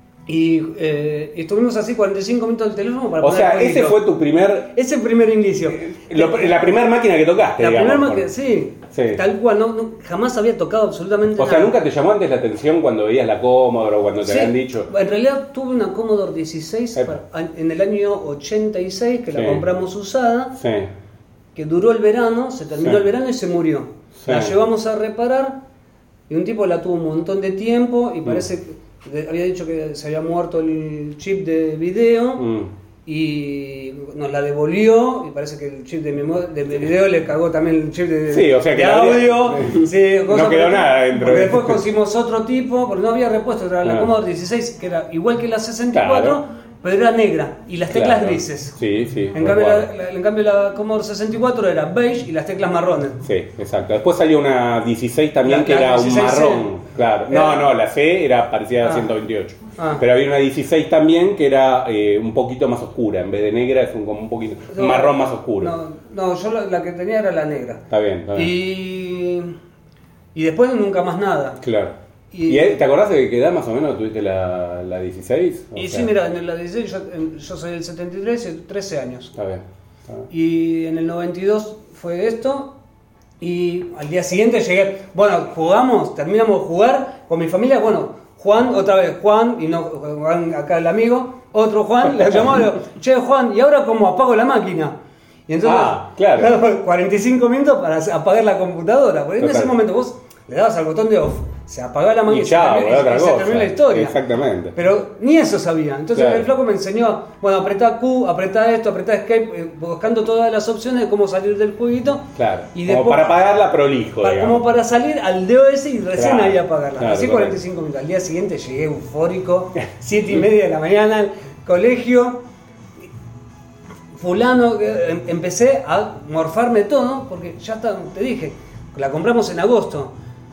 y, eh, estuvimos así 45 minutos del teléfono para O poner sea, el ese jueguito. fue tu primer. Ese primer inicio. lo- la primera máquina que tocaste, La digamos. primera Juan. máquina, sí, Sí. Tal cual, no, no- jamás había tocado absolutamente O sea, nada. ¿nunca te llamó antes la atención cuando veías la Commodore o cuando te Sí, habían dicho? En realidad tuve una Commodore 16 Epa. para- en el año 86 que Sí. la compramos usada, Sí. que duró el verano, se terminó Sí. el verano y se murió. Sí. La llevamos a reparar y un tipo la tuvo un montón de tiempo Mm. y parece que de- había dicho que se había muerto el chip de video. Mm. y nos la devolvió y parece que el chip de mi, mo- de mi video le cagó también el chip de, Sí, o sea que de la habría- audio sí, No cosas quedó por el- nada dentro. porque después conseguimos otro tipo porque no había repuesto era la Ah. Commodore 16 que era igual que la 64 Claro. pero era negra y las teclas Claro. grises Sí, sí. en, cambio, la, recuerdo. la- en cambio la Commodore 64 era beige y las teclas marrones Sí, exacto. Después salió una 16 también La- que la era un 16C. marrón. Claro. No, Era- no, la C era parecida a la Ah. 128. Ah. Pero había una 16 también que era eh, un poquito más oscura. En vez de negra es un, como un poquito un marrón más oscuro. Ah. no, no yo la, la que tenía era la negra Está bien, está bien. y y después nunca más nada Claro. Y- ¿Y, eh, te acordás de qué edad más o menos tuviste la, la 16? O Y sea, sí, mira, en el 16 yo, en- yo soy del 73, y 13 años. Está bien. está bien. Y en el 92 fue esto. Y al día siguiente llegué. Bueno, jugamos, terminamos de jugar con mi familia. Bueno, Juan, otra vez Juan, y no Juan acá el amigo, otro Juan, le llamó, le digo, che Juan, ¿y ahora cómo apago la máquina? Y entonces, Ah, claro. 45 minutos para apagar la computadora. Porque en Total. ese momento vos le dabas al botón de off, se apagaba la mano Y y, se chao, terminó- y- otra y se cosa. terminó la historia. Exactamente. Pero ni eso sabía. Entonces Claro. el flaco me enseñó, bueno, apretá Q, apretá esto, apretá escape, eh, buscando todas las opciones de cómo salir del jueguito. Claro. Y como después- para pagarla prolijo, Pa- digamos. como para salir al DOS y recién Claro, ahí apagarla. claro, Así correcto. 45 minutos. Al día siguiente llegué eufórico, 7 y media de la mañana al colegio. Fulano, eh, em- empecé a morfarme todo, porque ya está, te dije, la compramos en agosto.